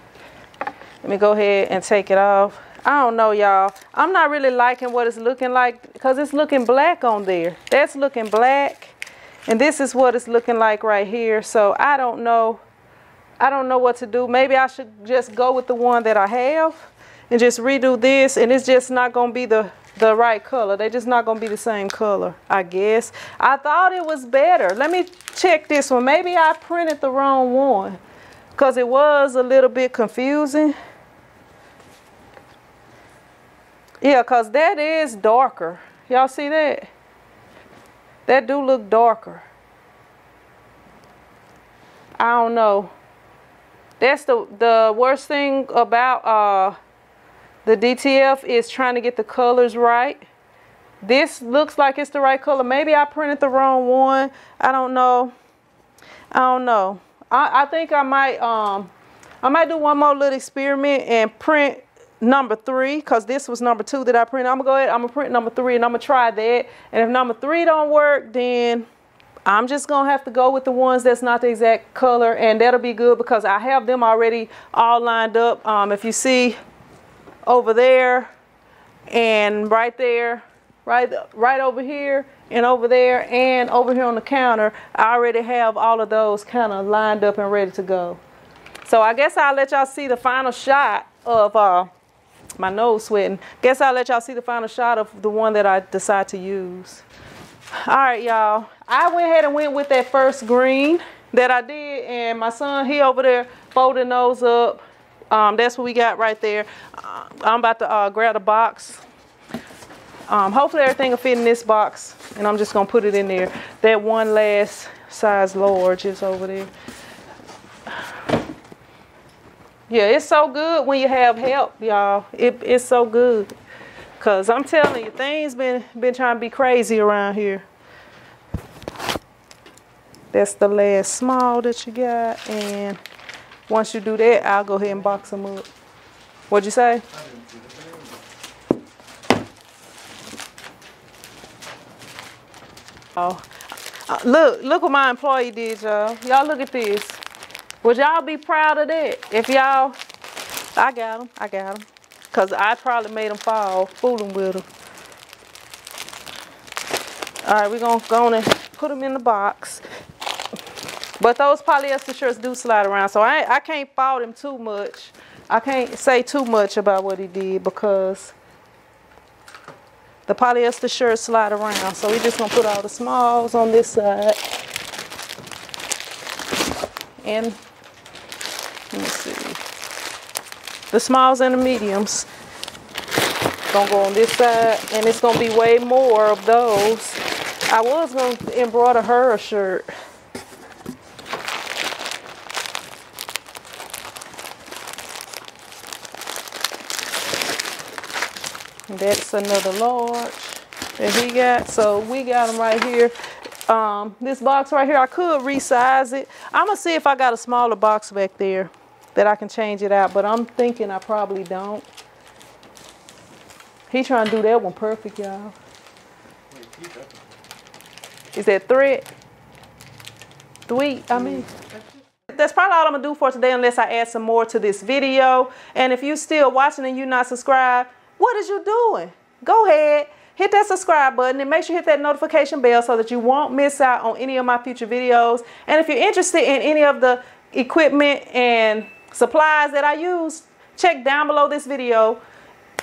Let me go ahead and take it off. I don't know, y'all. I'm not really liking what it's looking like because it's looking black on there. That's looking black. And this is what it's looking like right here. So I don't know. I don't know what to do. Maybe I should just go with the one that I have and just redo this. And it's just not going to be the, the right color. They're just not going to be the same color, I guess. I thought it was better. Let me check this one. Maybe I printed the wrong one because it was a little bit confusing. Yeah, because that is darker. Y'all see that? That do look darker. I don't know. That's the, the worst thing about uh, the DTF is trying to get the colors right. This looks like it's the right color. Maybe I printed the wrong one. I don't know. I don't know. I, I think I might um I might do one more little experiment and print number three because this was number two that I printed. I'm gonna go ahead, I'm gonna print number three and I'm gonna try that. And if number three don't work, then I'm just gonna have to go with the ones that's not the exact color and that'll be good because I have them already all lined up. Um, if you see over there and right there, right, right over here and over there and over here on the counter, I already have all of those kind of lined up and ready to go. So I guess I'll let y'all see the final shot of uh, my nose sweating. Guess I'll let y'all see the final shot of the one that I decide to use. All right, y'all. I went ahead and went with that first green that I did, and my son, he over there folding those up. Um, that's what we got right there. Uh, I'm about to uh, grab the box. Um, hopefully everything will fit in this box, and I'm just gonna put it in there. That one last size large is over there. Yeah, it's so good when you have help, y'all. It, it's so good. Cause I'm telling you, things been been trying to be crazy around here. That's the last small that you got, and once you do that, I'll go ahead and box them up. What'd you say? Oh, uh, look, look what my employee did, y'all. Y'all look at this. Would y'all be proud of that? If y'all, I got them, I got them. Because I probably made them fall, fooling with them. All right, we're to go and put them in the box. But those polyester shirts do slide around, so I, I can't fault him too much. I can't say too much about what he did because the polyester shirts slide around. So we're just to put all the smalls on this side. And let me see. The smalls and the mediums. Gonna go on this side, and it's gonna be way more of those. I was gonna embroider her a shirt. That's another large that he got. So we got them right here um, this box right here, I could resize it. I'm gonna see if I got a smaller box back there that I can change it out, but I'm thinking I probably don't. He trying to do that one perfect, y'all. Is that thread? Sweet, I mean. That's probably all I'm gonna do for today unless I add some more to this video. And if you're still watching and you're not subscribed, what is you doing? Go ahead hit that subscribe button and make sure you hit that notification bell so that you won't miss out on any of my future videos. And if you're interested in any of the equipment and supplies that I use, check down below this video